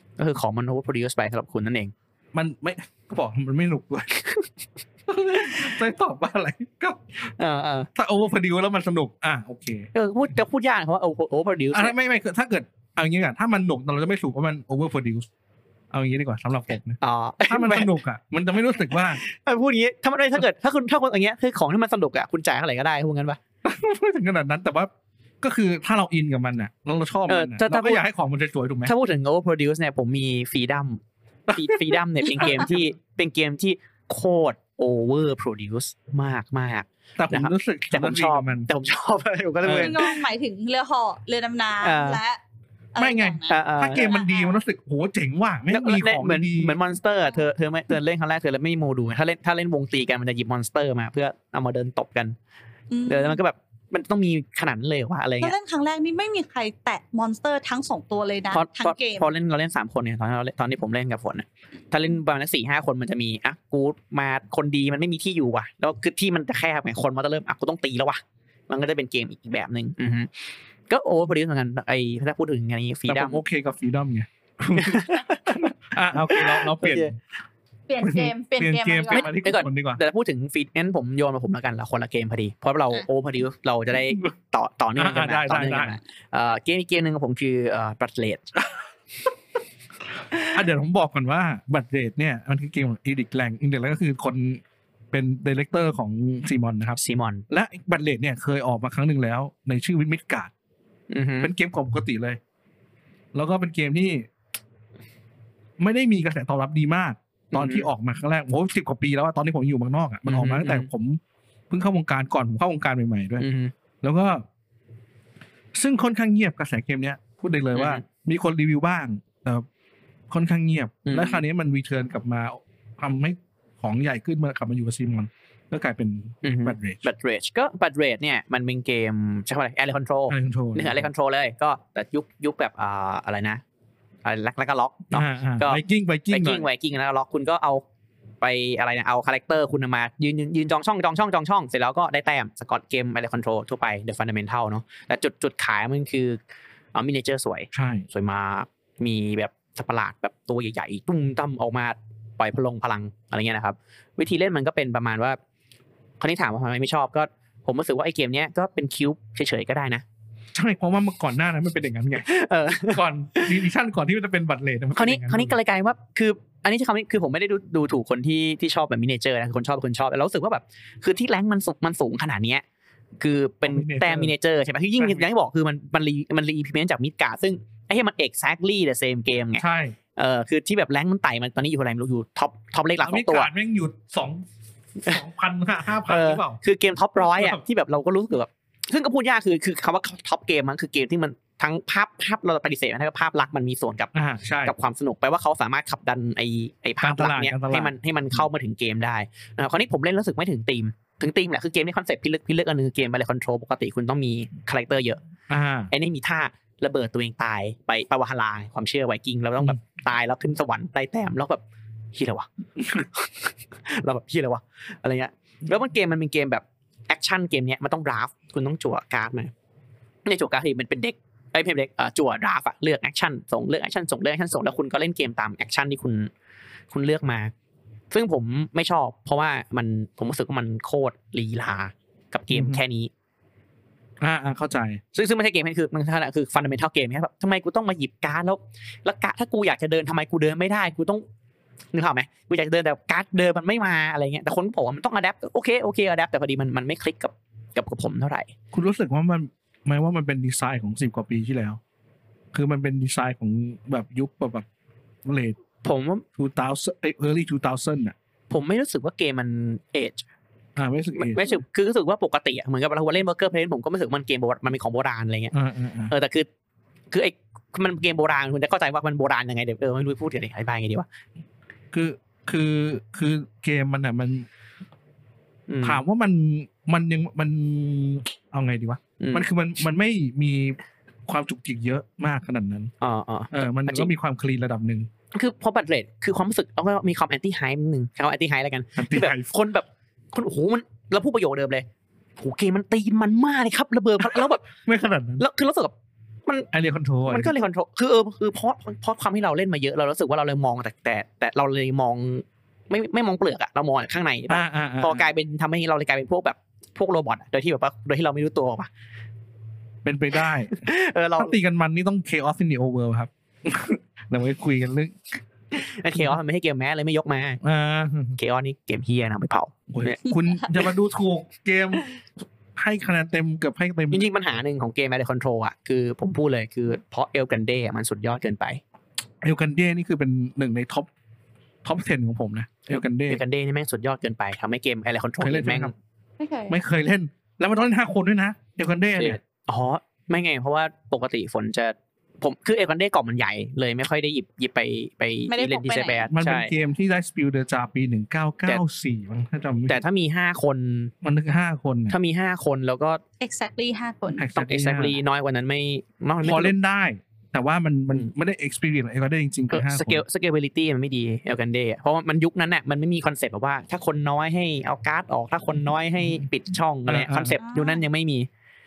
ก็คือของมันโอเวอร์โปรดิวส์ไปสำหรับคุณนั่นเอง มันไม่ก็บอกมันไม่หนุกด้วย จะตอบว่าอะไรก็ เออเออ ถ้าโอเวอร์พดิวแล้วมันสนุก อ่ะโอเค เออพูดจะพูดยากเพราะว่าโอเวอร์โปรดิวส์ อ่ะไม่ไม่คือถ้าเกิดเอางี้ก่อนถ้ามันหนุกเราจะไม่สูกว่ามันโอเวอร์พดิวเอางี้ดีกว่าสำหรับผมนะ อ๋อ ถ้ามันสนุกอ่ะ มันจะไม่รู้สึกว่า เออพูดอย่างงี้ถ้ามันไม่ถ้าเกิดถ้าคุณถ้าคนอย่างเงี้ยคือของที่มันสนุกอะคุณจ่ายเท่าไหร่ก็ได้พูดงั้นปะ ไม่ถึงขนาดนั้นแต่ว่าก็คือถ้าเราอินกับมันน่ะเราเราชอบมันน่ะ เออเราถ้าถ้า ก็อยากให้ของมันสวยๆถูกไหม ถ้าพูดถึง overproduce เนี่ยผมมีฟรีดั มฟรีดัมเนี่ยเป็นเกมที่ เป็นเกมที่โคตร overproduce มากมาก แต่ผม นะครับ รู้สึก ๆแต่ผม ดี ชอบ กับมัน แต่ผมชอบ ผมก็เลย เออ ซึ่งก็หมายถึงเรือเหาะเรือดำ เออ น้ำและ ไม่ไง อย่างนั้น อ่าๆ ถ้าเกมมันดีมันรู้สึกโหเจ๋งว่ะไม่งมีของ เหมือน ดี เหมือนมอนสเตอร์เธอเธอไม่เธอเล่นครั้งแรกเธอเลยไม่มีโมดูลถ้าเล่นถ้าเล่นวงตีกันมันจะหยิบมอนสเตอร์มาเพื่อเอามาเดินตบกัน อืม เดินแล้วมันก็แบบมันต้องมีขนาดนั้นเลยเหรอว่าอะไร เรา เงี้ย เล่นครั้งแรกนี่ไม่มีใครแตะมอนสเตอร์ทั้งสองตัวเลยนะ เพราะ ทั้ เพราะ งเกม เพราะเล่นเราเล่นสามคนเนี่ยตอนเราเล่นตอนที่ผมเล่นกับฝนน่ะถ้าเล่นประมาณสี่ห้าคนมันจะมีอ่ะกูมาคนดีมันไม่มีที่อยู่ว่ะ แล้วคือที่มันจะแคบไงคนมันจะเริ่มอ่ะกูต้องตีแล้วว่ะมันก็จะเป็นเกมอีกแบบหนึ่งอือฮึก็โอ้พอดีเหมือนกันไอ้ถ้าพูดถึงอันนี้ฟรี แต่ ดั ผม มโอเคกับฟรีดอม ไง อ่ะโอเคเราเราเปลี่ยน โอเค เปลี่ยนเกมเปลี่ยนเกม เปลี่ยนเกม มา มา ดีกที่คุว่าณคนดีกว่า แต่ถ้าพูดถึงฟีดงั้นผมโยนมาผมแล้วกันละคนละเกมพอดี เพราะเรา อ่ะ โอ้พอดีเราจะได้ต่อต่อเนื่องกันมา อ่ะได้ ต่อเนื่อง ได้ กันมาเอ่อเกมอีกเกมหนึ่งของผมคือเอ่อบัตเลด อ่ะเดี๋ยวผมบอกก่อนว่าบัตเรดเนี่ยมันคือเกมของอีดิกแลงอีดิกแลงก็คือคนเป็นดีเลกเตอร์ของซีมอนนะครับ ซีมอน และบัตเรดเนี่ยเคยออกมาครั้งหนึ่งแล้ว ในชื่อวิมิดการ์ดเป็นเกมของปกติเลย แล้วก็เป็นเกมที่ ไม่ได้มีกระแสตอบรับดีมาก ตอนที่ออกมาครั้งแรกโอ้สิบกว่าปีแล้วอะตอนที่ผมอยู่เมืองนอกอะมันออกมาตั้งแต่ผมเพิ่งเข้าวงการก่อนผมเข้าวงการใหม่ๆด้วย อืม แล้วก็ ซึ่งค่อนข้างเงียบกระแสเกมเนี้ย พูดได้เลยว่า อือฮึ มีคนรีวิวบ้างแต่ค่อนข้างเงียบ อืม และคราวนี้มันรีเทิร์นกลับมาทำให้ของใหญ่ขึ้นมากลับมาอยู่กับซีมอนก็กลายเป็น อืม แบตเรจ บัตเลดก็บัตเลดเนี่ยมันเป็นเกมใช้คำว่าอะไรแอร์คอนโทรล อะไรคอนโทรล เนื้อแอร์คอนโทรลเลย ก็แต่ยุคยุคแบบอ่าอะไรนะอะไรลักแล้วก็ล็อกเนาะ ก็ ไวกิ้งไวกิ้ ไว งหน่ กิ้ อง ย ไวกิ้งแล้วล็อกคุณก็เอาไปอะไรนะเอาคาแรคเตอร์คุณมายืนยืนยืนจองช่องจองช่องจองช่องเสร็จแล้วก็ได้แต้มสกอตเกมอะไรคอนโทรลทั่วไปเดอะฟันเดเมนทัลเนาะแต่จุดจุดขายมันคือเอามินิเจอร์สวย ใช่ สวยมากมีแบบสัตว์ประหลาดแบบตัวใหญ่ๆ ตุ้มตั้มออกมาปล่อยพลงพลังอะไรเงี้ยนะครับ วิธีเล่นมันก็เป็นประมาณว่าคนที่ถามว่าทำไมไม่ชอบก็ ผมรู้สึกว่าไอ้เกมเนี้ยก็เป็นคิวบ์เฉยๆก็ได้นะ ใช่เพราะว่าเมื่อก่อนหน้านั้นมันเป็นอย่างนั้นไง เออ ก่อนดีดิชั่นก่อนที่มันจะเป็นบัตรเลทมัเป็ คราวนี้ อย่ง คราวนี้ก็เลยกลายว่าคือ อันนี้ใช้คำนี้คือผมไม่ได้ดูดูถูกคนที่ที่ชอบแบบมินิเจอร์นะคือคนชอบคนชอบแล้วรู้สึกว่าแบบคือที่แรงมันสูงมันสูงขนาดเนี้ยคือเป็นแต้มมินิเจอร์ใช่ไหมคือยิ่งอย่างที่บอกคือมันมันรีมันรีพิเมนจากมิดการ์ดซึ่งไอ้เหี้ยมัน exactly the same game ไง ใช่ เออคือที่แบบแรงค์มันไต่มันตอนนี้อยู่อะไรไม่รู้อยู่ท็อปท็อปเลขหลักส มี องตัว การดแม่งหยุดสองสองพันห้าพันหรือเปล่า คือเกมท็อปร้อยอ่ะ ครับ ที่แบบเราก็รู้สึกแบบซึ่งก็พูดยากคือคือคำว่าท็อปเกมมันคือเกมที่มันทั้งภาพภาพเราปฏิเสธไม่ได้ว่าภาพลักษณ์มันมีส่วนกับ อ่าใช่ กับความสนุกไปว่าเขาสามารถขับดันไอไอภาพลักษณ์เนี้ย การตลาด ให้มันให้มันเข้ามาถึงเกมได้นะครับคราวนี้ผมเล่นรู้สึกไม่ถึงธีมถึงธีมแหละคือเกมที่คอนเซ็ปต์พิลึกพิลึกอันนึงคือเกมอะไรคอนโทรลปกติคุณต้องมีคาแรคเตอร์เยอะ อ่า ไอ้นี่มีท่าระเบิดตัวเองตายไปปาวาฮาราความเชื่อไวกิ้งเราต้องแบบตายแล้วขึ้นสวรรค์ได้แต้มแล้วแบบเฮียอะไรวะ เราแบบเฮียอะไรวะอะไรเงี้ย แล้วมันเกมมันเป็นเกมแบบแอคชั่นเกมเนี้ยมันต้องดราฟคุณต้องจั่วการ์ดมาไม่ใช่จั่วการ์ดที่มันเป็นเด็กไอ้ยไม่ใช่เด็กเอ่อจั่วดราฟอะเลือกแอคชั่นส่งเลือกแอคชั่นส่งเลือกแอคชั่นส่งแล้วคุณก็เล่นเกมตามแอคชั่นที่คุณคุณเลือกมา ซึ่งผมไม่ชอบ เพราะว่ามันผมรู้สึกว่ามันโคตรลีลากับเกม อือฮึ แค่นี้ อ่าอ่าเข้าใจ ซึ่งซึ่งไม่ใช่เกมแค่คือมันขนาดคือฟันดัมเบลเกมครับแบบทำไมกูต้องมาหยิบการ์ดแล้วแล้วการ์ดถ้ากูอยากจะเดินทำไมกูเดินไม่ได้กูต้องนึกภาพไหมกูอยากจะเดินแต่การ์ดเดินมันไม่มาอะไรเงี้ยแต่คนก็บอกว่ามันต้องอัดแอปโอเคโอเคอัดแอปแต่พอดีมันมันไม่คลิกกับกับกับผมเท่าไหร่ คุณรู้สึกว่ามันไหมว่ามันเป็นดีไซน์ของสิบกว่าปีที่แล้ว คือมันเป็นดีไซน์ของแบบยุคแบบแบบเลท ผมว่า 2000เอ้ย early 2000อ่ะ ผมไม่รู้สึกว่าเกมมันเอจ อ่าไม่รู้สึก ไม่ เอง ไม่รู้สึกคือรู้สึกว่าปกติอะเหมือนกับเราเล่นเบอร์เกอร์เพลนผมก็ไม่รู้สึกว่ามันเกมโบราณมันเป็นของโบราณอะไรเงี้ย อ่าอ่าอ่า เออแต่คือคือไอ้มันเกมโบราณคุณจะเข้าใจว่ามันโบราณยังไงเดี๋ยวเออไม่รู้พูดยังไงอธิบายยังไงดีวะ คือคือคือเกมมันอ่ะมัน อื ถามว่ามันมันยังมันเอาไงดีวะ อื มันคือมันมันไม่มีความจุกจิกเยอะมากขนาดนั้น อ๋ออ๋อ เออมันก็มีความคลีนระดับหนึ่ง คือพอบัตรเรทคือความรู้สึกแล้วก็มีความแอนตี้ไฮนิดนึงเขาแอนตี้ไฮแล้วกันคือแบบคนแบบคนโอ้โหมันเราพูดประโยคเดิมเลยโอ้โหเกมมันตีมันมากเลยครับระเบิดแล้วแบบ ไม่ขนาดนั้น แล้วคือรู้สึกแบบมัน ไอเรียคอนโทร มันก็เลยคอนโทรลคือเออคือเพราะเพราะความที่เราเล่นมาเยอะเรารู้สึกว่าเราเลยมองแต่แต่แต่เราเลยมองไม่ไม่มองเปลือกอะเรามองแต่ข้างใน อ่าอ่าา พอกลายเป็นทำให้เราเลยกลายเป็นพวกแบบพวกโรบอทอะโดยที่แบบว่าโดยที่เราไม่รู้ตัวป่ะ เป็นไปได้ เออเรา ถ้าตีกันมันนี่ต้อง chaos in the old world ครับ เดี๋ยวไปคุยกันเรื่อง เคออมันไม่ให้เกมแม้เลยไม่ยกมา อ่า เคออนี่เกมเฮียนะไปเผา โอ้ยคุณ อย่ามาดูถูกเกม ให้คะแนนเต็มเกือบให้เต็ม จริงๆปัญหาหนึ่งของเกม a อ i คอนโทรอ่ะคือผมพูดเลยคือเพราะเอลกันเดมันสุดยอดเกินไป เอลกันเดนี่คือเป็นหนึ่งในท็อปท็อป10ของผมนะ เอลกันเด เอลกันเดนี่แม่งสุดยอดเกินไปทำให้เกม a อ i คอนโทร เคยเล่นไหม แม่ง ครับ ไม่เคย ไม่เคยเล่น แล้วมันต้องเล่นห้าคนด้วยนะ เอลกันเดเนี่ย อ๋อ ไม่ไง เพราะว่าปกติฝนจะ ผมคือเอกันเด้กล่องมันใหญ่เลยไม่ค่อยได้หยิบหยิบไปไป ไม่ได้ เล่น พก ดี ไป เซ ไหน แบด มันเป็น ใช่ เกมที่ได้สปิลเดอร์จาปีหนึ่งเก้าเก้าสี่มั้งถ้าจำไม่ แต่ถ้ามีห้าคน มันนึกห้าคนน่ะ ถ้ามีห้าคนแล้วก็ exactly ห้าคน ต้อง exactly น้อยกว่านั้นไม่น้อยกว่านั้นไม่ พอเล่นได้ แต่ว่ามันมัน อืม ไม่ได้ experience เอ็กซ์เพรียนเอ็กซ์ได้จริงๆคือห้า ส ค เกล น สเกลเบลิตี้มันไม่ดีเอลกันเดเพราะว่ามันยุคนั้นน่ะมันไม่มีคอนเซปต์แบบว่า ถ้าคนน้อยให้เอาการ์ดออกถ้าคนน้อยให้ปิดช่องอะไร อ่า คอนเซปต์ อ่า ยุคนั้นยังไม่มี